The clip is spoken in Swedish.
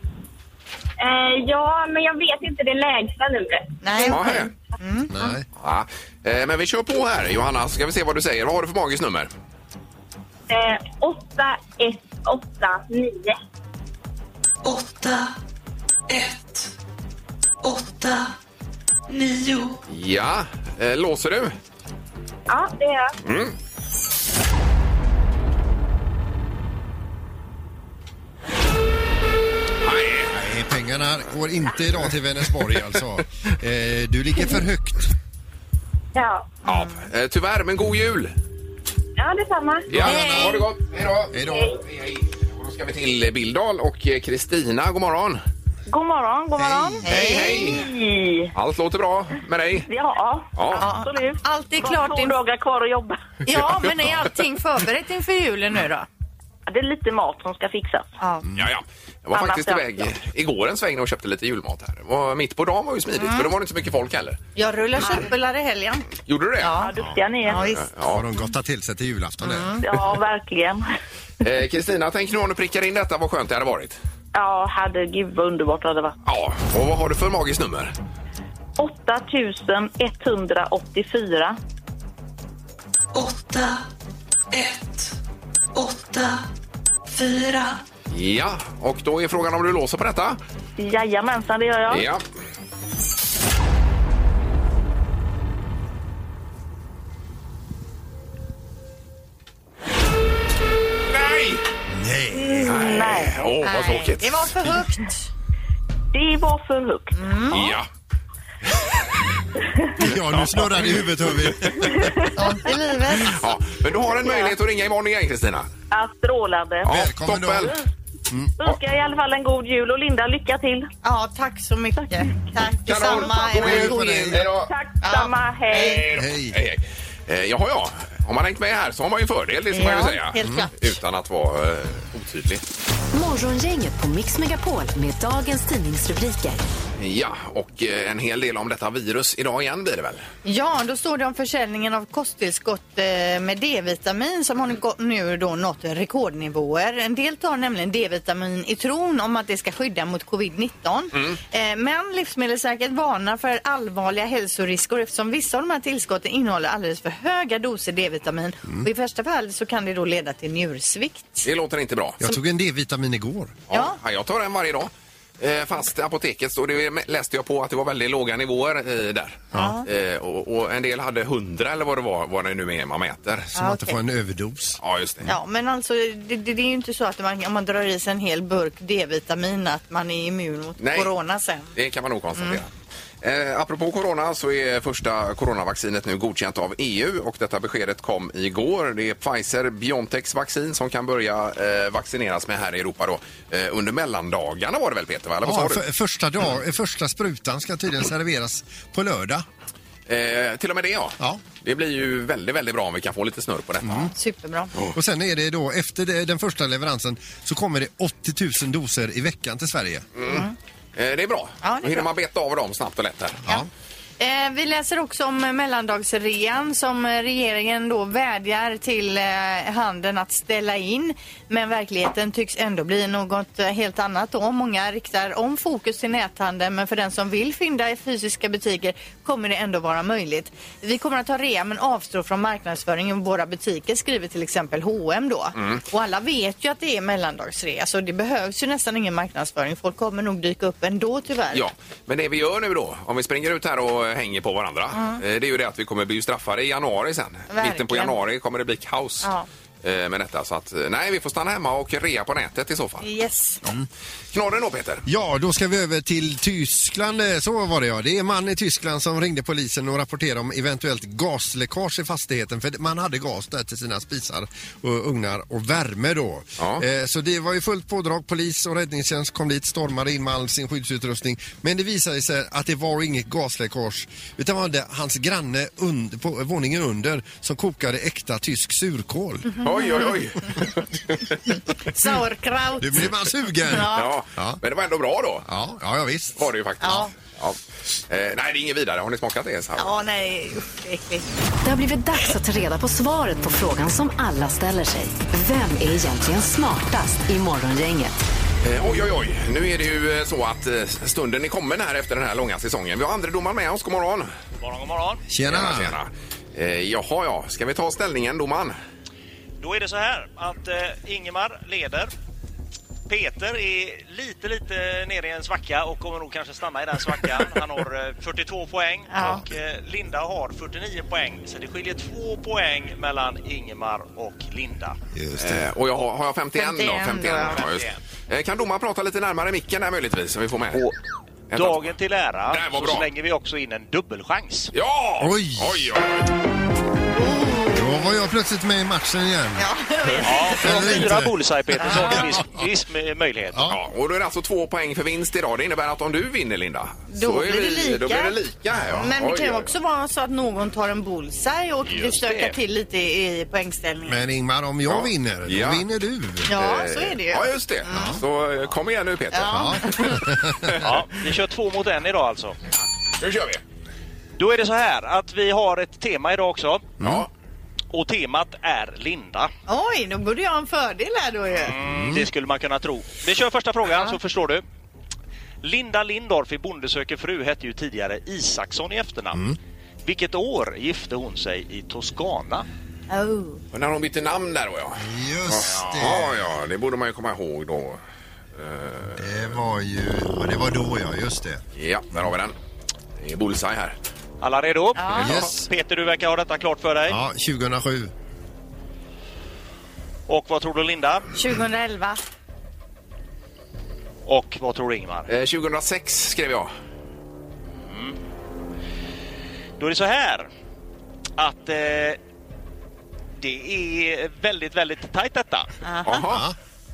Eh, ja, men jag vet inte det lägsta numret. Nej. Ja, här. Nej. Ja. Eh, Men vi kör på här Johanna, så ska vi se vad du säger. Vad har du för magiskt nummer? Eh, 8189. åtta, ett, åtta, nio. Ja, eh, låser du? Ja, det är jag. Nej. Nej, pengarna går inte idag till Vänersborg alltså. Eh, du ligger för högt. Ja. Ja, eh, tyvärr, men god jul! Ja, detsamma. Ja, Hej. Ha det gott! Hej då! Hej då. Hej, hej. Och då ska vi till Bildal och eh, Kristina. God morgon! God morgon, god morgon. Hej, hej! Hej. Allt låter bra med dig? Ja, Ja. absolut. Allt är Det var klart. Två In... dagar kvar att jobba. Ja, men är allting förberett inför julen nu då? Det är lite mat som ska fixas. Ja. Ja, ja. Jag var Annars faktiskt är allt iväg igår en sväng och köpte lite julmat här. Och mitt på dagen var ju smidigt, för då var det inte så mycket folk heller. Jag rullar köttbullar i helgen. Gjorde du det? Ja, duktiga ni Ja, är. visst. Har de gottat till sig till julafton? där? Ja, verkligen. Eh, Kristina, tänk nu om du prickar in detta, vad skönt det hade varit. Ja, herregud vad underbart det hade varit. Ja, och vad har du för magiskt nummer? 8184. 8, 1, 8, 4, Ja, och då är frågan om du låser på detta? Jajamensan, det gör jag. Ja. Nej! Nej. Nej, Åh, vad Nej, tråkigt. Det var för högt. det var för högt. Ja. Ja, nu snurrar det i huvudet hör vi. Sånt i livet. ja. Men du har en möjlighet att ringa imorgon igen, Kristina. Ja, strålande. Ja, Välkommen toppen. då. Önskar i alla fall en god jul och Linda, lycka till. Ja, tack så mycket. Tack Kanon. detsamma. God jul god på dig. jul. Hej då. Tack samma, hej. Hej. Hej, hej. Eh, Jaha, ja. Har man hängt med här så har man ju en fördel, det ska man ju Ja, säga. Mm. helt klart. Utan att vara eh, otydlig. Morgongänget på Mix Megapol med dagens tidningsrubriker. Ja, och eh, en hel del om detta virus idag igen blir det väl? Ja, då står det om försäljningen av kosttillskott eh, med D-vitamin som har nu gått- nu då nått rekordnivåer. En del tar nämligen D-vitamin i tron om att det ska skydda mot covid-19. Eh, Men Livsmedelsverket varnar för allvarliga hälsorisker eftersom vissa av de här tillskotten innehåller alldeles för höga doser D-vitamin. Och i värsta fall så kan det då leda till njursvikt. Det låter inte bra. Jag tog en D-vitamin igår. Ja. jag tar en varje dag. Eh, Fast apoteket, och det läste jag på att det var väldigt låga nivåer eh, där. Eh, Och, och en del hade 100 eller vad det var, vad det nu är man mäter. Så man inte får en överdos. Ja, just det. Ja, men alltså det, det, det är ju inte så att man, om man drar i sig en hel burk D-vitamin att man är immun mot Nej. corona sen. Det kan man nog konstatera. Eh, apropå corona så är första coronavaccinet nu godkänt av EU och detta beskedet kom igår. Det är Pfizer Biontechs vaccin som kan börja eh, vaccineras med här i Europa då. Eh, under mellandagarna var det väl Peter? Va? Eller vad Ja, sa du? för, första, dag, eh, första sprutan ska tydligen serveras på lördag. Eh, till och med det ja. Ja. Mm. Det blir ju väldigt, väldigt bra om vi kan få lite snurr på detta. Superbra. Och sen är det då, efter det- den första leveransen, så kommer det 80 000 doser i veckan till Sverige. Eh, det är bra. Ja, det är Då hinner bra. man beta av dem snabbt och lätt här. Ja. Eh, vi läser också om eh, mellandagsrean som eh, regeringen då vädjar till eh, handeln att ställa in. Men verkligheten tycks ändå bli något eh, helt annat då. Många riktar om fokus till näthandeln men för den som vill fynda i fysiska butiker kommer det ändå vara möjligt. Vi kommer att ta rea men avstå från marknadsföring i våra butiker skriver till exempel H&M då. Och alla vet ju att det är mellandagsrea så det behövs ju nästan ingen marknadsföring. Folk kommer nog dyka upp ändå tyvärr. Ja, men det vi gör nu då, om vi springer ut här och hänger på varandra, eh, det är ju det att vi kommer bli straffade i januari sen. Verkligen. Mitten på januari kommer det bli kaos Ja. eh, med detta. Så att, eh, nej, vi får stanna hemma och rea på nätet i så fall. Yes. Knorren då Peter? Ja, då ska vi över till Tyskland. Eh, Så var det ja. Det är en man i Tyskland som ringde polisen och rapporterade om eventuellt gasläckage i fastigheten. För man hade gas där till sina spisar och ugnar och värme då. Ja. Eh, Så det var ju fullt pådrag. Polis och räddningstjänst kom dit, stormade in med all sin skyddsutrustning. Men det visade sig att det var inget gasläckage. Utan det var det hans granne under, på våningen under som kokade äkta tysk surkål. Mm. Oj, oj, oj. Sauerkraut. Nu blir man sugen. ja. Ja. Men det var ändå bra då. Ja, ja, ja visst. Var det ju faktiskt. Ja. Ja. Eh, nej, det är inget vidare. Har ni smakat det? Så här? Ja, nej, usch, det är äckligt. Det har blivit dags att ta reda på svaret på frågan som alla ställer sig. Vem är egentligen smartast i Morgongänget? Eh, oj, oj, oj. Nu är det ju eh, så att eh, stunden är kommen här efter den här långa säsongen. Vi har andre domaren med oss. God morgon. morgon, god morgon. Tjena. Tjena. Eh, jaha, ja. Ska vi ta ställningen, domaren? Då är det så här att eh, Ingemar leder. Peter är lite, lite nere i en svacka och kommer nog kanske stanna i den svackan. Han har eh, 42 poäng Ja. och eh, Linda har 49 poäng. Så det skiljer två poäng mellan Ingemar och Linda. Eh, och jag har, har jag 51, 51 då? 51 då, ja. Ja, just. det. Eh, kan domaren prata lite närmare micken där möjligtvis, så vi får med? Vänta. Dagen till ära Där var så bra. slänger vi också in en dubbelchans. Ja! Oj. oj, oj. Då var jag plötsligt med i matchen igen. Ja, jag vet. Ja, från Eller fyra inte. bullseye Peter så har vi en viss, viss m- möjlighet. Ja. Ja, och då är det alltså två poäng för vinst idag. Det innebär att om du vinner, Linda, Då är blir det lika. Då blir det lika här, ja. Men Oj, det kan ju oj, oj. också vara så att någon tar en bullseye och du Just stökar det. till lite i poängställningen. Men Ingmar, om jag Ja. vinner, då Ja. vinner du. Ja, så är det ju. eh, Mm. Ja, just det. Så eh, kom igen nu, Peter. Ja. Ja, vi kör två mot en idag alltså. Nu kör vi. Då är det så här att vi har ett tema idag också. Ja. Och temat är Linda. Oj, då borde jag ha en fördel här då ju. Mm. Det skulle man kunna tro. Vi kör första frågan så förstår du. Linda Lindorff i Bonde söker fru hette ju tidigare Isaksson i efternamn. Vilket år gifte hon sig i Toscana? Oh. Och när hon bytte namn där då, ja. Just det. Ja, ja, det borde man ju komma ihåg då. Det var ju... Ja, det var då ja, just det. Ja, där har vi den. Det är bullseye här. Alla redo? Yes. Peter, du verkar ha detta klart för dig. Ja, 2007. Och vad tror du Linda? 2011. Och vad tror du Ingmar? Eh, 2006 skrev jag. Då är det så här att eh, det är väldigt, väldigt tajt detta. Ah. Jaha.